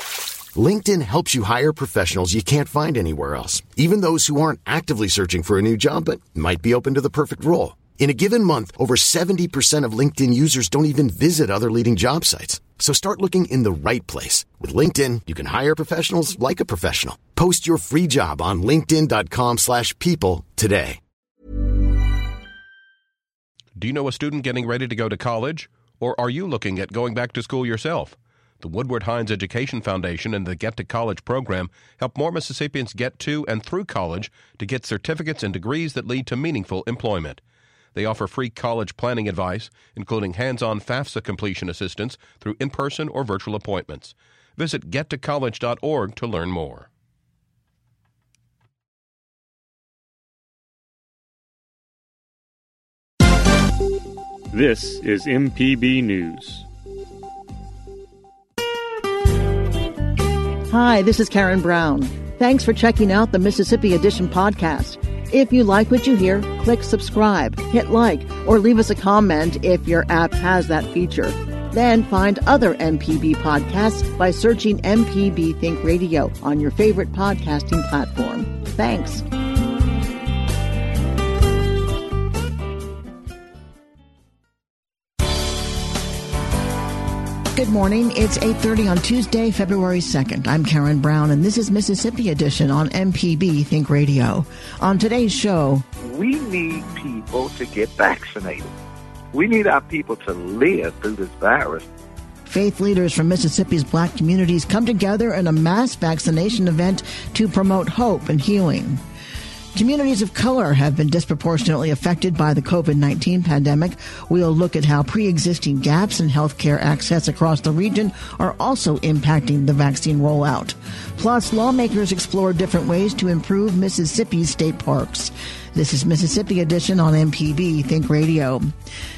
LinkedIn helps you hire professionals you can't find anywhere else, even those who aren't actively searching for a new job but might be open to the perfect role. In a given month, over 70% of LinkedIn users don't even visit other leading job sites. So start looking in the right place. With LinkedIn, you can hire professionals like a professional. Post your free job on linkedin.com slash people today. Do you know a student getting ready to go to college? Or are you looking at going back to school yourself? The Woodward Hines Education Foundation and the Get to College program help more Mississippians get to and through college to get certificates and degrees that lead to meaningful employment. They offer free college planning advice, including hands on FAFSA completion assistance through in person or virtual appointments. Visit gettocollege.org to learn more. This is MPB News. Hi, this is Karen Brown. Thanks for checking out the Mississippi Edition podcast. If you like what you hear, click subscribe, hit like, or leave us a comment if your app has that feature. Then find other MPB podcasts by searching MPB Think Radio on your favorite podcasting platform. Thanks. Good morning. It's 8:30 on Tuesday, February 2nd. I'm Karen Brown and this is Mississippi Edition on MPB Think Radio. On today's show, we need people to get vaccinated. We need our people to live through this virus. Faith leaders from Mississippi's black communities come together in a mass vaccination event to promote hope and healing. Communities of color have been disproportionately affected by the COVID 19 pandemic. We'll look at how pre existing gaps in healthcare access across the region are also impacting the vaccine rollout. Plus, lawmakers explore different ways to improve Mississippi's state parks. This is Mississippi Edition on MPB Think Radio.